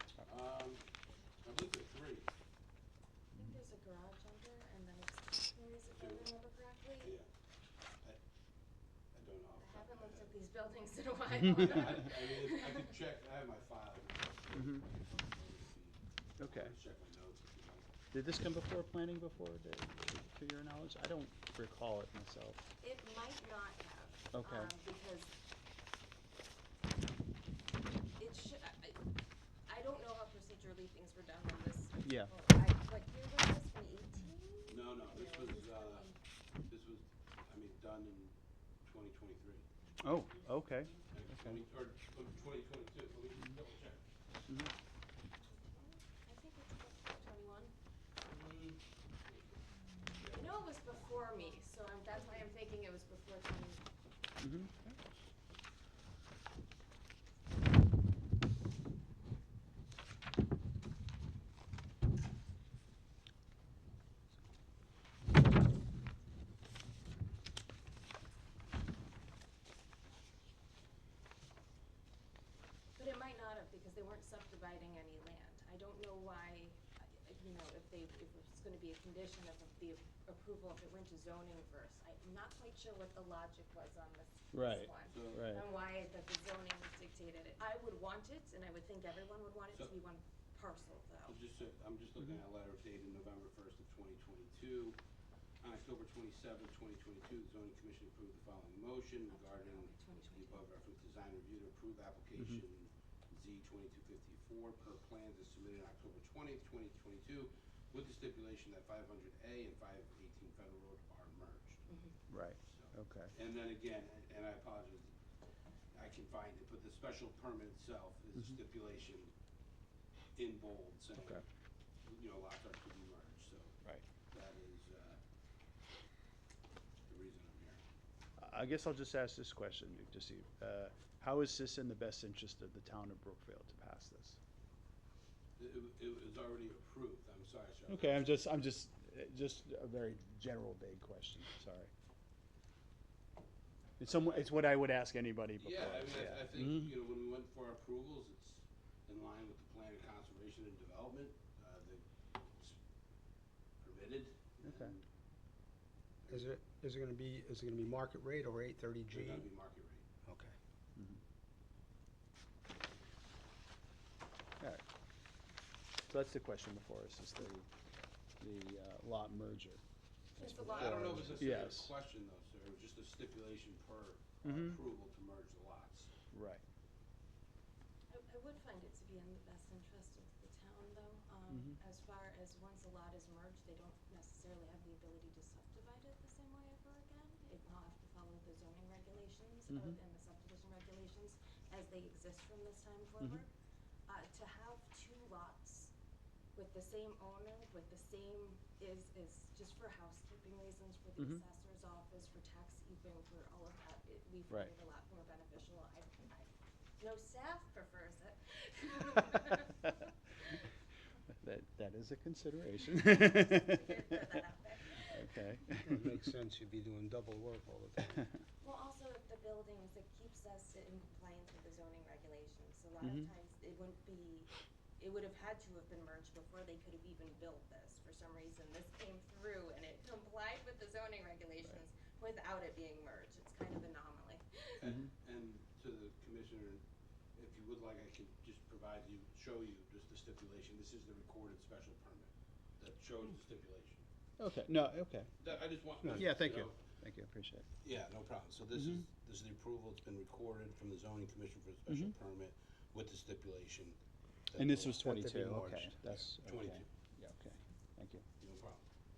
Um, I believe there are three, I think there's a garage under and then it's stories, if I remember yeah. correctly. I, I don't know. I off the top of haven't my looked head. at these buildings in a while. Yeah, I, I mean, it's- I could check, I have my file. Mhm. Okay. Check my notes if you like. Did this come before planning before, to, to your knowledge? I don't recall it myself. It might not have. Okay. um, Because it should, I, I don't know how procedurally things were done on this. Yeah. well, I, what year was this, from eighteen? No, no, this was, uh, this was, I mean, done in twenty twenty-three. Oh, okay. Twenty, or twenty twenty-two, let me just double check. Mhm. I think it's before twenty-one. Mm, I know it was before me, so I'm, that's why I'm thinking it was before twenty. Mhm. But it might not have, because they weren't subdividing any land. I don't know why, I- I- you know, if they, if it's gonna be a condition of the approval, if it went to zoning first. I'm not quite sure what the logic was on this, this Right, one. So, Right. And why that the zoning dictated it. I would want it, and I would think everyone would want it to So- be one parcel, though. I'm just, I'm just looking at a letter dated November first of twenty twenty-two. On October twenty-seventh, twenty twenty-two, the zoning commission approved the following motion regarding the 2022. above referenced design review to approve application Z twenty-two fifty-four per plans as submitted on October twentieth, twenty twenty-two, with the stipulation that five hundred A and five eighteen Federal Road are merged. Right, So, okay. and then again, and- and I apologize, I can find it, but the special permit itself is a stipulation in bold saying, Mm-hmm. Okay. you know, lots are to be merged, so Right. that is, uh, the reason I'm here. I- I guess I'll just ask this question, Duke, to see, uh, how is this in the best interest of the town of Brookfield to pass this? It, it- it was already approved, I'm sorry, sir. Okay, I'm just, I'm just, uh, just a very general vague question, sorry. It's some, it's what I would ask anybody before. Yeah, I mean, I, I Mhm. think, you know, when we went for approvals, it's in line with the plan of conservation and development, uh, that it's permitted. Okay. and Is it, is it gonna be, is it gonna be market rate or eight thirty They're G? gonna be market rate. Okay. Alright. So that's the question before us, is the, the uh, lot merger. It's a lot. I don't know if it's necessarily a Yes. question though, sir, it was just a stipulation per uh, Mhm. approval to merge the lots. Right. I, I would find it to be in the best interest of the town, though, um, as far as once a lot is merged, they don't necessarily have the ability to subdivide it the same way ever again. It will have to follow the zoning regulations of, Mhm. and the subdivision regulations as they exist from this time Mhm. forward. Uh, to have two lots with the same owner, with the same, is, is just for housekeeping reasons, for the Mhm. assessor's office, for tax even, for all of that, it, we Right. find it a lot more beneficial. I, I no staff prefers it. That, that is a consideration. Okay. It makes sense, you'd be doing double work all the time. Well, also with the buildings, it keeps us in compliance with the zoning regulations. A lot of Mhm. times, it wouldn't be, it would have had to have been merged before they could have even built this. For some reason, this came through and it complied with the zoning regulations without it being merged. It's kind of anomaly. Mm-hmm. And, and to the commissioner, if you would like, I can just provide you, show you just the stipulation, this is the recorded special permit that shows the stipulation. Okay, no, okay. That, I just want. Yeah, thank you. Mm-hmm. know, Thank you, appreciate it. Yeah, no problem, so this is, this is the approval, it's been recorded from the zoning commission for the special permit with the stipulation. that Mm-hmm. And this the was lot- Had to be twenty-two, okay, merged. that's, okay. Twenty-two, Yeah, okay, thank you. no problem.